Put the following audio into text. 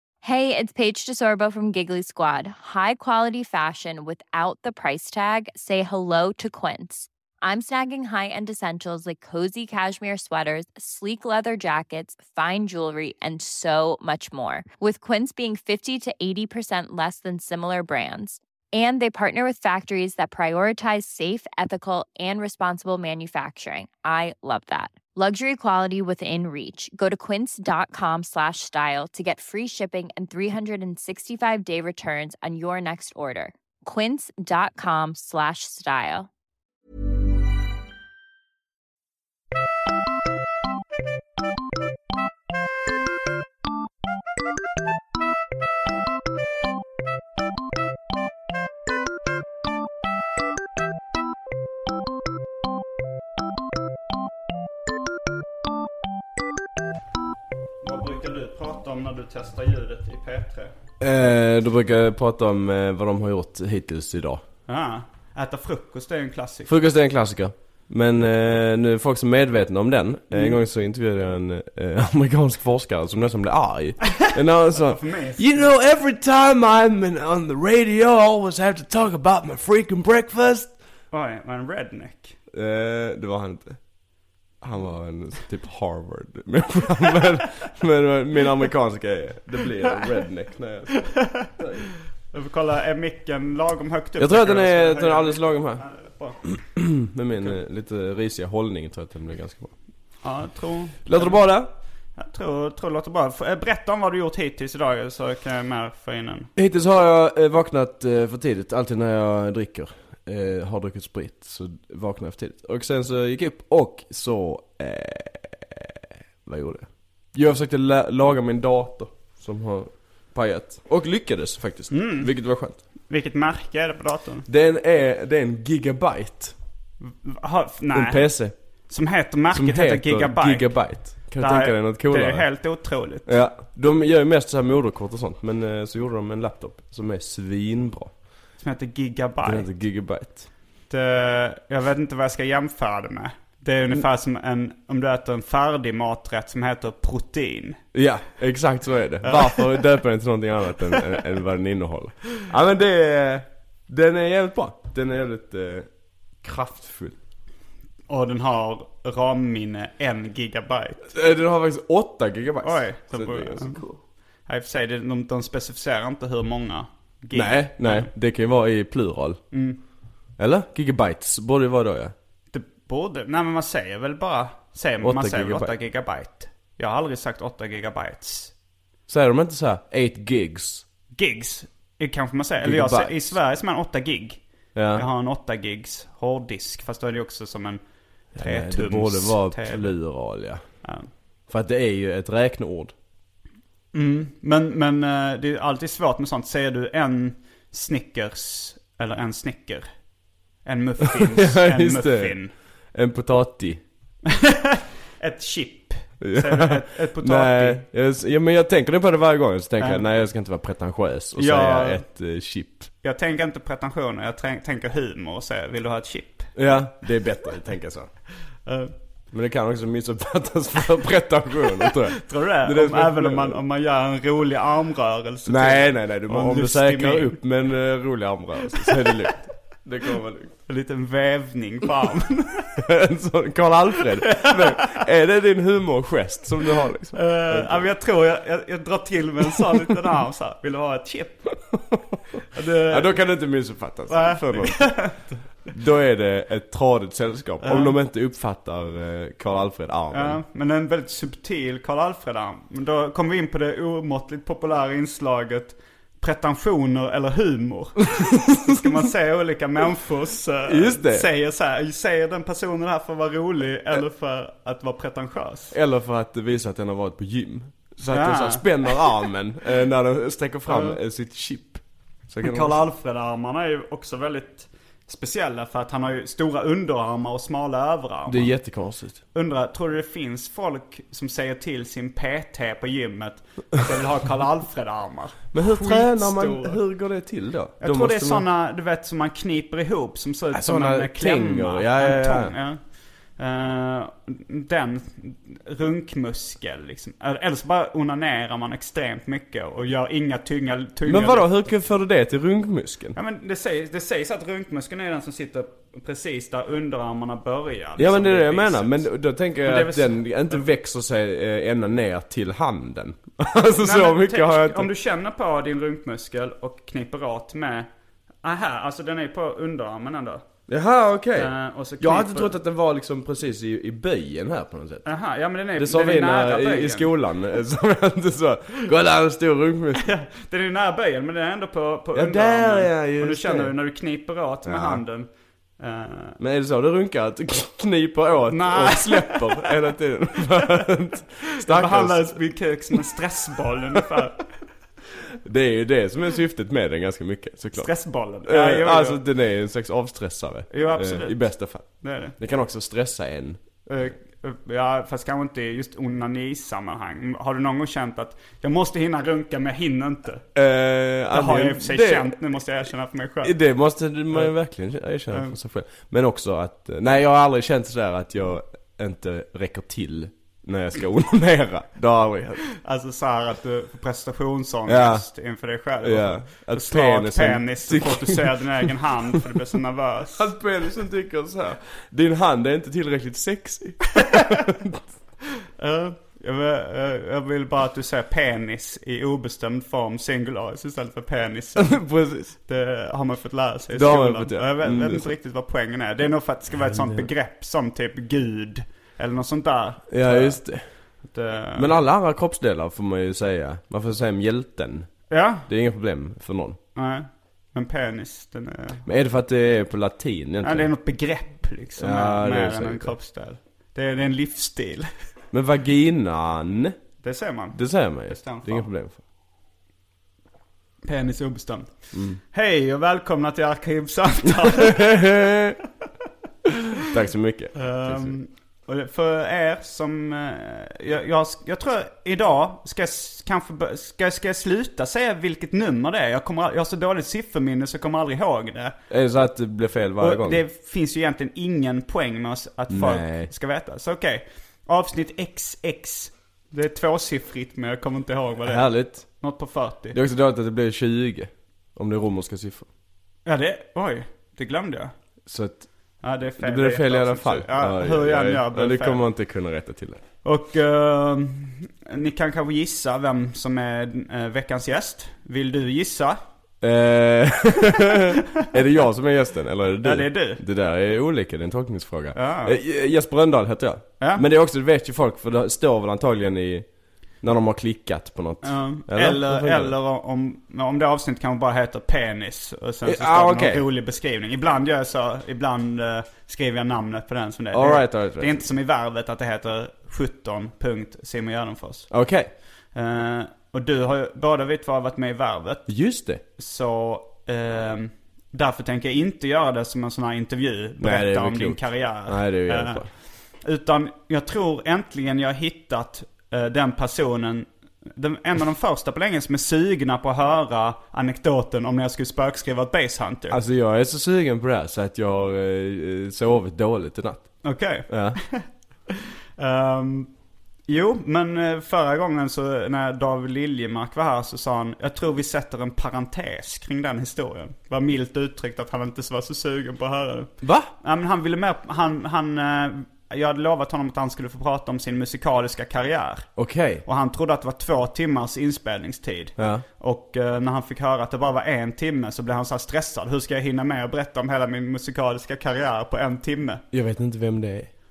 Hey, it's Paige DeSorbo from Giggly Squad. High quality fashion without the price tag. Say hello to Quince. I'm snagging high-end essentials like cozy cashmere sweaters, sleek leather jackets, fine jewelry, and so much more. With Quince being 50 to 80% less than similar brands. And they partner with factories that prioritize safe, ethical, and responsible manufacturing. I love that. Luxury quality within reach. Go to quince.com slash style to get free shipping and 365 day returns on your next order. Quince.com slash style. Vad brukar du prata om när du testar ljudet i P3? Eh, då brukar jag prata om eh, vad de har gjort hittills idag. Ah, äta frukost är ju en klassiker. Frukost är en klassiker. Men eh, nu är folk som är medvetna om den. Eh, En gång så intervjuade jag en eh, amerikansk forskare som nästan blev arg. And han sa You know every time I'm in, on the radio I always have to talk about my freaking breakfast. Oj, var en redneck? Eh, det var han inte. Han var en typ Harvard. Men, men, men min amerikanska är, det blir en redneck när jag Du får kolla, är micken lagom högt upp? Jag tror att den är, den är alldeles lagom här. Bra. Med min eh, lite risiga hållning tror jag att den blir ganska bra. Ja, jag tror, Låter det bra där? jag tror, tror det låter bra. F- eh, Berätta om vad du gjort hittills idag så kan jag mer få in en. Hittills har jag eh, vaknat eh, för tidigt, alltid när jag dricker. Eh, har druckit sprit, så vaknar jag för tidigt. Och sen så gick jag upp och så, eh, vad gjorde jag? Jo, Jag försökte la- laga min dator som har pajat. Och lyckades faktiskt, Mm. vilket var skönt. Vilket märke är det på datorn? Den är, det är en gigabyte. Ha, f- nej, En PC. som heter märket heter Gigabyte. Gigabyte. Kan Det du här- tänka dig något coolare? Det är helt otroligt. Ja, de gör ju mest så här moderkort och sånt. Men eh, så gjorde de en laptop som är svinbra. Som heter Den Gigabyte. heter Gigabyte. eh, jag vet inte vad jag ska jämföra det med. Det Mm. är ungefär som en, om du äter en färdig maträtt som heter protein. Ja, exakt så är det. Varför döpa den till någonting annat än, än, än vad den innehåller? Ja men det är, den är jävligt bra. Den är jävligt eh, kraftfull. Och den har RAM-minne 1 gigabyte. Eh, Den har faktiskt 8 gigabyte. Oj, så så det bra. är ganska cool. Ja, I och för sig, det- de, de specificerar inte hur många gig. Nej, nej. Det kan ju vara i plural. Eller? Gigabytes borde det vara då ja. Det borde, nej men man säger väl bara, säger, man Åtta säger väl 8 gigabyte. gigabyte. Jag har aldrig sagt 8 gigabytes. Säger de inte så här 8 gigs? Gigs, det kanske man säger. Eller jag, säger- i Gigabytes. Sverige säger man 8 gig. Jag Ja. har en 8 gigs hårddisk, fast då är det också som en Nej, 3 det borde vara plural ja. Ja. För att det är ju ett räkneord. Mm. Men, men eh, det är alltid svårt med sånt. Säger du en Snickers eller en Snicker? En muffins, Ja, en just det. muffin. En potati. Ett chip. Säger du ett, ett potatis. Nej, jag, ja, men jag tänker nu på det varje gång. Så tänker Ja. jag, nej jag ska inte vara pretentiös och Ja. säga ett eh, chip. Jag tänker inte pretensioner, jag trän- tänker humor och säger vill du ha ett chip? Ja, det är bättre att tänka så. Eh, Men det kan också missuppfattas för pretensioner tror jag. tror du det? är det om, som är även om man, problemet. om man gör en rolig armrörelse. Nej, till- nej, nej. Du, och en om du lustig säkrar min. upp med en eh, rolig armrörelse så är det lugnt. Det kommer vara lugnt. En liten vävning på armen. En sån Karl-Alfred. Är det din humorgest som du har liksom? Eh, ja, men jag tror jag, jag, jag drar till med en sån liten arm så här. Vill du ha ett chip? Ja, det- Ja, då kan det inte missuppfattas. Nej. För någon. Då är det ett tradigt sällskap. Om de inte uppfattar eh, Karl-Alfred armen. Ja, men en väldigt subtil Karl Alfred där. Men då kommer vi in på det omåttligt populära inslaget pretensioner eller humor. så ska man se olika människors... eh, Just det. Säger så här, säger den personen här för att vara rolig eller för att vara pretentiös? Eller för att visa att den har varit på gym. Så att den så här spänner armen eh, när den sträcker fram eh, sitt chip. Så kan Karl de- Alfred-armarna är ju också väldigt speciella för att han har ju stora underarmar och smala överarmar. Det är jättekonstigt. Undrar, tror du det finns folk som säger till sin PT på gymmet att jag vill ha Karl Alfred-armar? Men hur tränar man, Skitstora. hur går det till då? Jag tror det är sådana, du vet, som man kniper ihop som ser ut Ja, som såna en eh, klämma. tänger. Ja, ja, en ja. tång, ja. Eh, den runkmuskel liksom. Eller så bara onanerar man extremt mycket och gör inga tunga... tunga Men vadå, hur kan- för du det till runkmuskeln? Ja men det sägs, det sägs att runkmuskeln är den som sitter precis där underarmarna börjar. liksom, Ja men det är det jag vid biceps. menar, men då tänker jag Men det är att väl den inte växer sig eh, ända ner till handen. Alltså Nej, så men mycket tänk, har jag inte. Om du känner på din runkmuskel och kniper åt med... Ah, här, alltså den är på underarmen ändå. Jaha okej. Eh, och så jag hade kniper- trott att den var liksom precis i, i böjen här på något sätt. Aha, ja Eh, men den är, Det sa den vi är nära när, i, i böjen. skolan, eh, som jag inte sa. Kolla en stor runkmuskel. Den är nära böjen men den är ändå på, på Ja, underarmen. där, ja, just och du känner det. när du kniper åt med Ja. handen. eh, Men är det så du runkar? Att du kniper åt Nej. och släpper hela tiden? Stackars. behandlades min kuk som en stressboll ungefär. Det är ju det som är syftet med den ganska mycket såklart. Stressbollen. Eh, Ja, jo, jo. alltså den är en slags avstressare. Jo, absolut. Eh, I bästa fall. Det är det. Det kan också stressa en. Eh, eh, Ja, fast kanske inte i just onani-sammanhang. Har du någon gång känt att jag måste hinna runka men jag hinner inte? Eh, Det har jag i och för sig det, känt, nu måste jag erkänna för mig själv. Det måste man ju verkligen erkänna för sig själv. Men också att, eh, nej jag har aldrig känt sådär att jag inte räcker till när jag ska onanera. Det har aldrig hänt. Alltså så här att du får prestationsångest inför dig själv. Ja. Att Att slå ett penisen- penis så fort du ser din egen hand för du blir så nervös. Att penisen liksom tycker så här. din hand är inte tillräckligt sexig. Eh, jag, vill, eh, jag vill bara att du säger penis i obestämd form singularis istället för penis. Precis. Det har man fått lära sig i Det har man skolan. fått göra. Jag vet, Mm, det vet är inte sant. riktigt vad poängen är. Det är nog för att det ska vara ett sånt begrepp som typ gud. Eller något sånt där. eh, Ja just det. Det- Men alla andra kroppsdelar får man ju säga. Man får säga mjälten. Ja, Det är inget problem för någon. nej. Men penis, den är... Men är det för att det är på latin egentligen? Ja, det är något begrepp liksom. Ja, mer- det är mer än säkert en det. kroppsdel. Det är, det är en livsstil. Men vaginan, Det ser man. det säger man ju. Det Bestämt är inget problem. För. Penis obestämd. Mm. Hej och välkomna till Arkivsamtal. Tack så mycket. Tack så mycket. Ehm, och det- för er som, eh, jag, jag, jag tror idag ska jag s- kanske, bör- ska, ska jag sluta säga vilket nummer det är? Jag, kommer, all- jag har så dåligt sifferminne så jag kommer aldrig ihåg det. Är det så att det blir fel varje och gång? det finns ju egentligen ingen poäng med oss att Nej. folk ska veta. Så okej, avsnitt XX. Det är tvåsiffrigt men jag kommer inte ihåg vad det är. Härligt. Något på 40. Det är också dåligt att det blir 20. Om det är romerska siffror. Ja det, oj, det glömde jag. Så att Ja det är fel. det blir är fel i ett alla avsnitt. fall. Ja, Aj, hur jag än aj, gör aj. blir Ja, det det fel. kommer man inte kunna rätta till det. Och eh, ni kan kanske gissa vem som är eh, veckans gäst. Vill du gissa? Eh, är det jag som är gästen eller är det du? Ja, det är du. Det där är olika, det är en tolkningsfråga. Ja. Eh, Jesper Rönndahl heter jag. Ja. Men det är också, det vet ju folk för det står väl antagligen i, när de har klickat på något. Eh, Hur eller funkar det? eller om, om det avsnittet kan man bara heta penis och sen så Eh, står ah, det okej. någon rolig beskrivning. Ibland gör jag så, ibland eh, skriver jag namnet på den som det är. All Det är- right, all right, det är right. inte som i Värvet att det heter 17.Simon Gärdenfors. Okej, Eh, och du har ju, båda vi två har varit med i Värvet. just det. Så ehm, därför tänker jag inte göra det som en sån här intervju. det är Berätta väl om din klokt. karriär. Nej det är ju jävligt Eh, bra. Utan jag tror äntligen jag har hittat eh, den personen, den, en av de första på länge som är sugna på att höra anekdoten om när jag skulle spökskriva ett basehunter. Alltså jag är så sugen på det här så att jag har eh, sovit dåligt i natt. Okej. Ja. Ehm, jo, men eh, förra gången så när David Liljemark var här så sa han, jag tror vi sätter en parentes kring den historien. Det var milt uttryckt att han inte var så sugen på att höra det. Va? Ja, men han ville med, han, han, eh, jag hade lovat honom att han skulle få prata om sin musikaliska karriär. Okej. Och han trodde att det var två timmars inspelningstid. Ja. Och eh, när han fick höra att det bara var en timme så blev han så här stressad. Hur ska jag hinna med att berätta om hela min musikaliska karriär på en timme? Jag vet inte vem det är.